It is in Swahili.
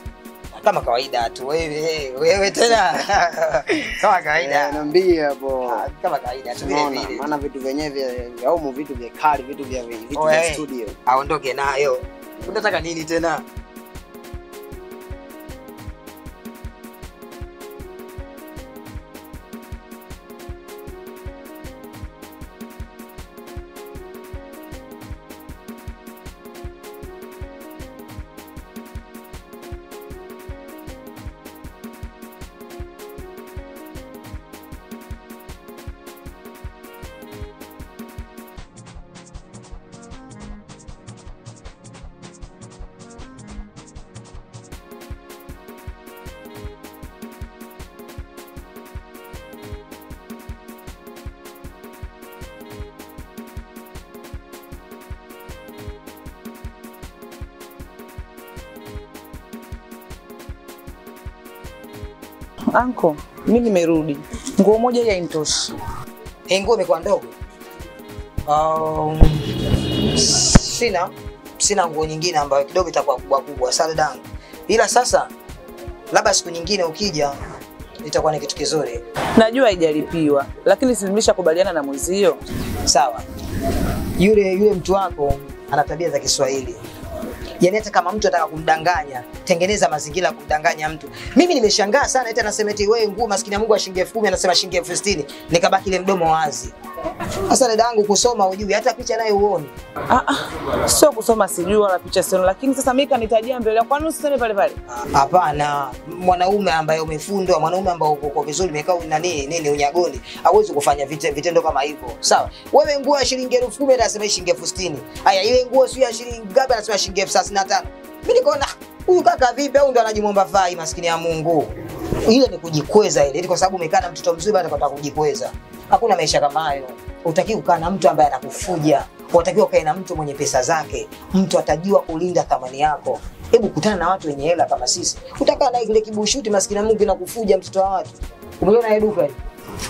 kama kawaida tu. Wewe wewe tena. Kama Eh, kawaida niambie hapo. Ah, kama kawaida tu vile vile maana vitu vyenyewe vya vya humu vitu vya kali, vitu vya vitu vya studio. aondoke nayo. Unataka nini tena Anko, mimi nimerudi. Nguo moja ya intoshi. Hii nguo imekuwa ndogo. Um, sina sina nguo nyingine ambayo kidogo itakuwa kubwa kubwa sana ila sasa labda siku nyingine ukija itakuwa ni kitu kizuri. Najua haijalipiwa, lakini si nimeshakubaliana na mwenzio. Sawa, yule yule mtu wako ana tabia za Kiswahili. Yaani hata kama mtu anataka kumdanganya, tengeneza mazingira ya kumdanganya mtu. Mimi nimeshangaa sana eti anasema eti wewe nguo maskini ya Mungu ya shilingi elfu kumi anasema shilingi elfu sitini nikabaki ile mdomo wazi. Sasa dada yangu kusoma ujui, hata picha naye uone. Ah, ah, sio kusoma sijui wala picha sioni, lakini sasa mimi kanitajia mbele, kwa nini usiseme pale pale? Hapana, mwanaume ambaye umefundwa, mwanaume ambaye uko kwa vizuri, umekaa nani nini unyagoni, hauwezi kufanya vite, vitendo kama hivyo. Sawa, wewe nguo ya shilingi elfu kumi anasema shilingi elfu sitini haya, ile nguo sio ya shilingi ngapi, anasema shilingi elfu thelathini na tano Mimi nikaona huyu kaka vipi, au ndo anajimwomba fai, maskini ya Mungu. Ile ni kujikweza ile, kwa sababu umekaa na mtoto mzuri, bado unataka kujikweza. Hakuna maisha kama hayo. Utaki kukaa na mtu ambaye anakufuja, unatakiwa ukae na mtu mwenye pesa zake, mtu atajua kulinda thamani yako. Hebu kutana na watu wenye hela kama sisi, utakaa na ile kibushuti maskini ya Mungu na kufuja mtoto wa watu. Umeona hiyo duka hili?